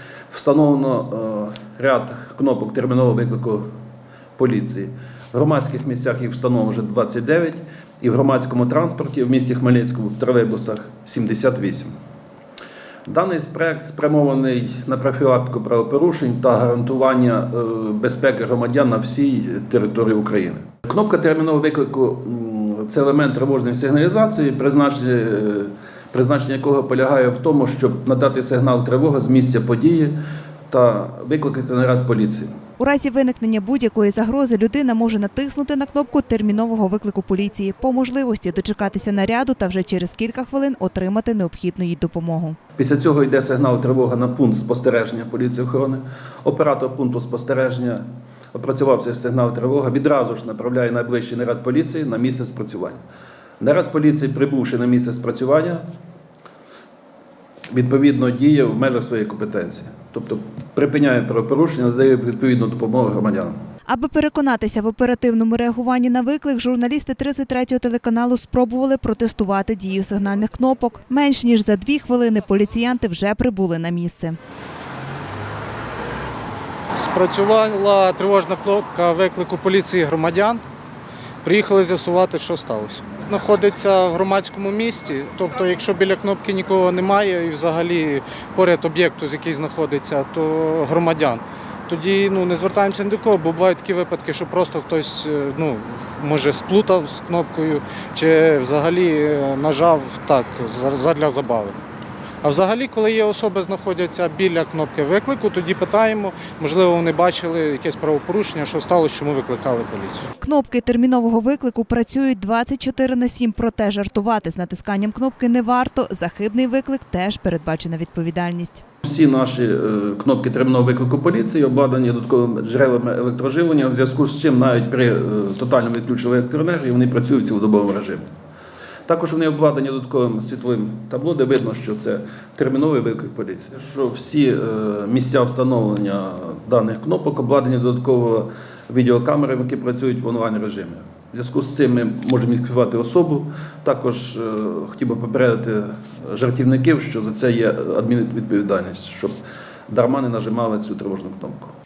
встановлено е, ряд кнопок термінового виклику поліції. В громадських місцях їх встановлено вже 29 і в громадському транспорті в місті Хмельницькому в тролейбусах 78. Даний проект спрямований на профілактику правопорушень та гарантування е, безпеки громадян на всій території України. Кнопка термінового виклику це елемент тривожної сигналізації, призначення, е, призначення якого полягає в тому, щоб надати сигнал тривоги з місця події та викликати наряд поліції. У разі виникнення будь-якої загрози людина може натиснути на кнопку термінового виклику поліції, по можливості дочекатися наряду та вже через кілька хвилин отримати необхідну їй допомогу. Після цього йде сигнал тривога на пункт спостереження поліції охорони. Оператор пункту спостереження опрацював цей сигнал тривога, відразу ж направляє найближчий наряд поліції на місце спрацювання. Наряд поліції, прибувши на місце спрацювання, відповідно діє в межах своєї компетенції. Тобто припиняє правопорушення, надає відповідну допомогу громадянам. Аби переконатися в оперативному реагуванні на виклик, журналісти 33-го телеканалу спробували протестувати дію сигнальних кнопок. Менш ніж за дві хвилини поліціянти вже прибули на місце. Спрацювала тривожна кнопка виклику поліції громадян. Приїхали з'ясувати, що сталося. Знаходиться в громадському місті, тобто, якщо біля кнопки нікого немає і взагалі поряд об'єкту, з який знаходиться, то громадян. Тоді ну, не звертаємося ні до кого, бо бувають такі випадки, що просто хтось е, ну, може сплутав з кнопкою чи взагалі е, нажав так, задля забави. А взагалі, коли є особи, знаходяться біля кнопки виклику, тоді питаємо, можливо, вони бачили якесь правопорушення, що сталося, чому викликали поліцію. Кнопки термінового виклику працюють 24 на 7, проте жартувати з натисканням кнопки не варто. За хибний виклик теж передбачена відповідальність. Всі наші е, кнопки термінового виклику поліції обладнані додатковими джерелами електроживлення, в зв'язку з чим навіть при е, тотальному відключенні електроенергії вони працюють в цілодобовому режимі. Також вони обладнані додатковим світловим табло, де видно, що це терміновий виклик поліції. Що всі е, місця встановлення даних кнопок обладнані додатково відеокамерами, які працюють в онлайн режимі. В зв'язку з цим ми можемо відкривати особу. Також е, хотів би попередити жартівників, що за це є адмінвідповідальність, щоб дарма не нажимали цю тривожну кнопку.